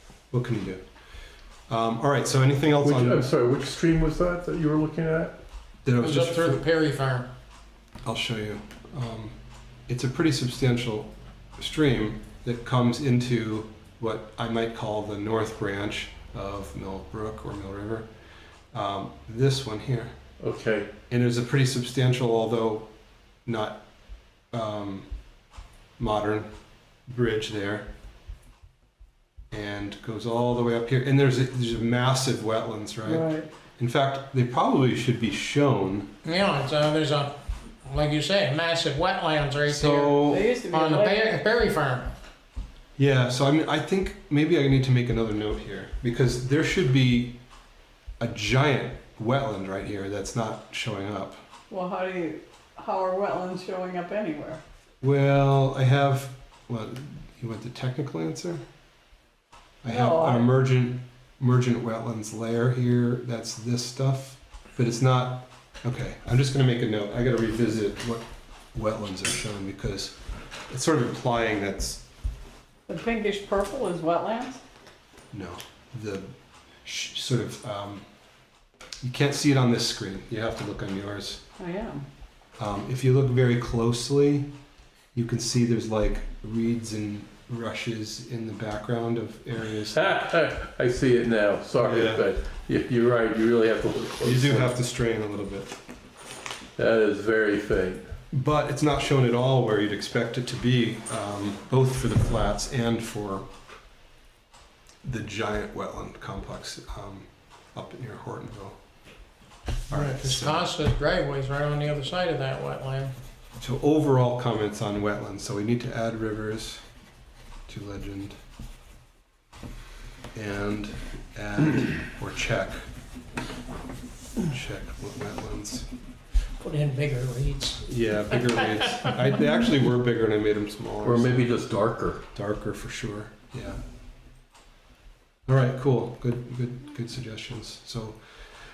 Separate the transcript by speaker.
Speaker 1: what can you do? Um, all right. So, anything else
Speaker 2: Which,
Speaker 1: on
Speaker 2: I'm sorry, which stream was that that you were looking at?
Speaker 1: that I
Speaker 3: It
Speaker 1: was
Speaker 3: goes up
Speaker 1: just?
Speaker 3: through the Perry Farm.
Speaker 1: I'll show you. Um, it's a pretty substantial stream that comes into what I might call the north branch of Mill Brook or Mill River. Um, this one here.
Speaker 2: Okay,
Speaker 1: and it was a pretty substantial, although not um, modern, bridge there, and goes all the way up here. And there's a, there's a massive wetlands, right?
Speaker 4: Right.
Speaker 1: In fact, they probably should be shown.
Speaker 3: Yeah, it's, uh, there's a, like you say, massive wetlands right
Speaker 1: so
Speaker 4: There used to be
Speaker 3: there
Speaker 4: a
Speaker 3: on the
Speaker 4: lake.
Speaker 3: Pe- Perry Farm.
Speaker 1: yeah, so I mean, I think maybe I need to make another note here because there should be a giant wetland right here that's not showing up.
Speaker 4: Well, how do you, how are wetlands showing up anywhere?
Speaker 1: Well, I have. Well, you want the technical answer? I have
Speaker 4: No, I-
Speaker 1: an emergent, emergent wetlands layer here. That's this stuff, but it's not. Okay, I'm just gonna make a note. I gotta revisit what wetlands are shown because it's sort of implying that's
Speaker 4: The pinkish purple is wetlands?
Speaker 1: no the sh- sort of. Um, you can't see it on this screen. You have to look on yours.
Speaker 4: I am.
Speaker 1: Um, if you look very closely, you can see there's like reeds and rushes in the background of areas.
Speaker 2: Ah. I see it now. Sorry,
Speaker 1: Yeah.
Speaker 2: but you- you're right. You really have to look.
Speaker 1: You
Speaker 2: Closely.
Speaker 1: do have to strain a little bit,
Speaker 2: That is very faint.
Speaker 1: but it's not shown at all where you'd expect it to be, um, both for the flats and for the giant wetland complex um, up near Hortonville. All right.
Speaker 3: This
Speaker 1: So,
Speaker 3: Costa's driveway's right on the other side of that wetland.
Speaker 1: so overall comments on wetlands. So we need to add rivers to legend and add or check check wetlands.
Speaker 3: Put in bigger reeds.
Speaker 1: Yeah, bigger leaves. I, they actually were bigger, and I made them smaller.
Speaker 2: Or maybe just darker.
Speaker 1: darker for sure. Yeah. All right, cool. Good, good, good suggestions. So,